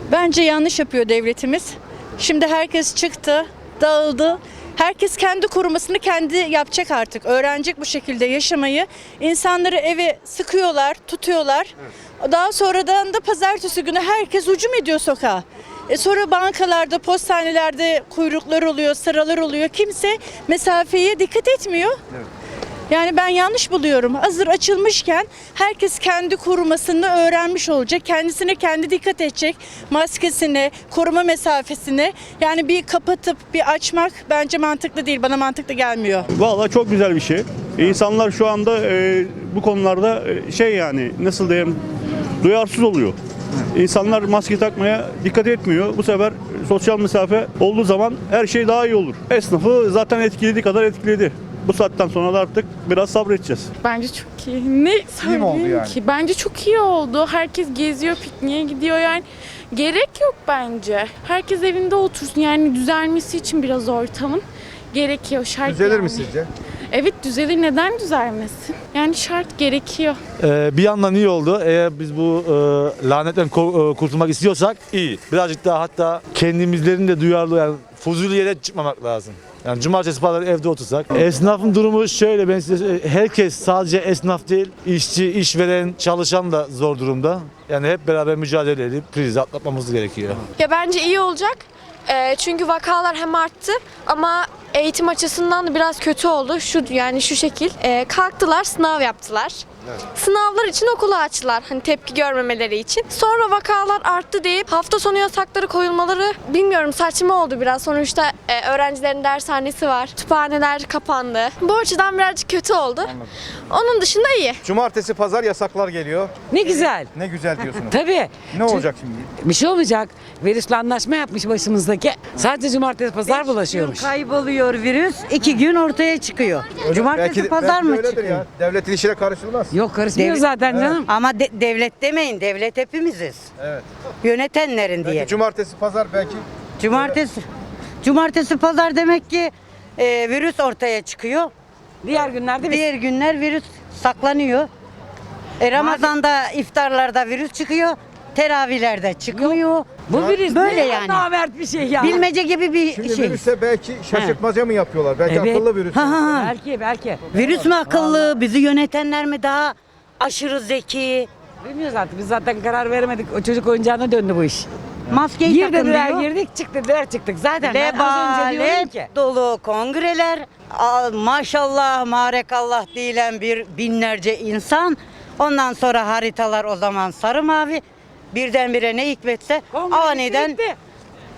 Bence yanlış yapıyor devletimiz. Şimdi herkes çıktı, dağıldı. Herkes kendi korumasını kendi yapacak artık. Öğrenecek bu şekilde yaşamayı. İnsanları eve sıkıyorlar, tutuyorlar. Daha sonradan da pazartesi günü herkes hücum ediyor sokağa. E sonra bankalarda, postanelerde kuyruklar oluyor, sıralar oluyor. Kimse mesafeye dikkat etmiyor. Yani ben yanlış buluyorum. Hazır açılmışken herkes kendi korumasını öğrenmiş olacak. Kendisine kendi dikkat edecek. Maskesine, koruma mesafesine. Yani bir kapatıp bir açmak bence mantıklı değil. Bana mantıklı gelmiyor. Valla çok güzel bir şey. İnsanlar şu anda e, bu konularda e, şey yani nasıl diyeyim duyarsız oluyor. İnsanlar maske takmaya dikkat etmiyor. Bu sefer sosyal mesafe olduğu zaman her şey daha iyi olur. Esnafı zaten etkilediği kadar etkiledi. Bu saatten sonra da artık biraz sabredeceğiz. Bence çok iyi. Ne söyleyeyim oldu yani? ki? Bence çok iyi oldu. Herkes geziyor, pikniğe gidiyor yani. Gerek yok bence. Herkes evinde otursun. Yani düzelmesi için biraz ortamın gerekiyor. Şart Düzelir yani. mi sizce? Evet düzelir. Neden düzelmesin? Yani şart gerekiyor. Ee, bir yandan iyi oldu. Eğer biz bu e, lanetten ko- e, kurtulmak istiyorsak iyi. Birazcık daha hatta kendimizlerin de duyarlı yani fuzuli yere çıkmamak lazım. Yani cumartesi pazar evde otursak. Esnafın durumu şöyle ben size herkes sadece esnaf değil, işçi, işveren, çalışan da zor durumda. Yani hep beraber mücadele edip krizi atlatmamız gerekiyor. Ya bence iyi olacak. Ee, çünkü vakalar hem arttı ama eğitim açısından da biraz kötü oldu. Şu yani şu şekil. Ee, kalktılar, sınav yaptılar. Sınavlar için okulu açtılar. Hani tepki görmemeleri için. Sonra vakalar arttı deyip hafta sonu yasakları koyulmaları bilmiyorum saçma oldu biraz. Sonuçta e, öğrencilerin dershanesi var. Kütüphaneler kapandı. Bu açıdan birazcık kötü oldu. Onun dışında iyi. Cumartesi pazar yasaklar geliyor. Ne güzel. Ne güzel diyorsunuz. Tabii. ne olacak şimdi? Bir şey olmayacak. Virüsle anlaşma yapmış başımızdaki. Sadece cumartesi pazar bulaşıyormuş. Kayboluyor virüs, iki gün ortaya çıkıyor. Cumartesi pazar belki mı çıkıyor? Ya. Devlet ilişkine karışılmaz. Yok karışmıyor Devlet- zaten canım. Ama de- devlet demeyin, devlet hepimiziz. Evet. Yönetenlerin Belki diye. cumartesi pazar belki Cumartesi, cumartesi pazar demek ki e, virüs ortaya çıkıyor. Diğer günlerde biz Diğer günler virüs saklanıyor. E, Ramazan'da iftarlarda virüs çıkıyor. Teravihlerde çıkmıyor. bu virüs Böyle ne yani. namert bir şey ya. Bilmece gibi bir Şimdi şey. virüse belki şaşırtmaca mı yapıyorlar? Belki Evet. akıllı virüs. Ha, ha, ha. Belki belki. Virüs mü akıllı, bizi yönetenler mi daha aşırı zeki? Bilmiyoruz artık. Biz zaten karar veremedik. O çocuk oyuncağına döndü bu iş. Maskeyi Gir takın dediler diyor. girdik çık dediler çıktık. Zaten ben az önce diyorum ki. dolu kongreler, maşallah marekallah diyen bir binlerce insan. Ondan sonra haritalar o zaman sarı mavi. Birdenbire ne hikmetse Kongre aniden.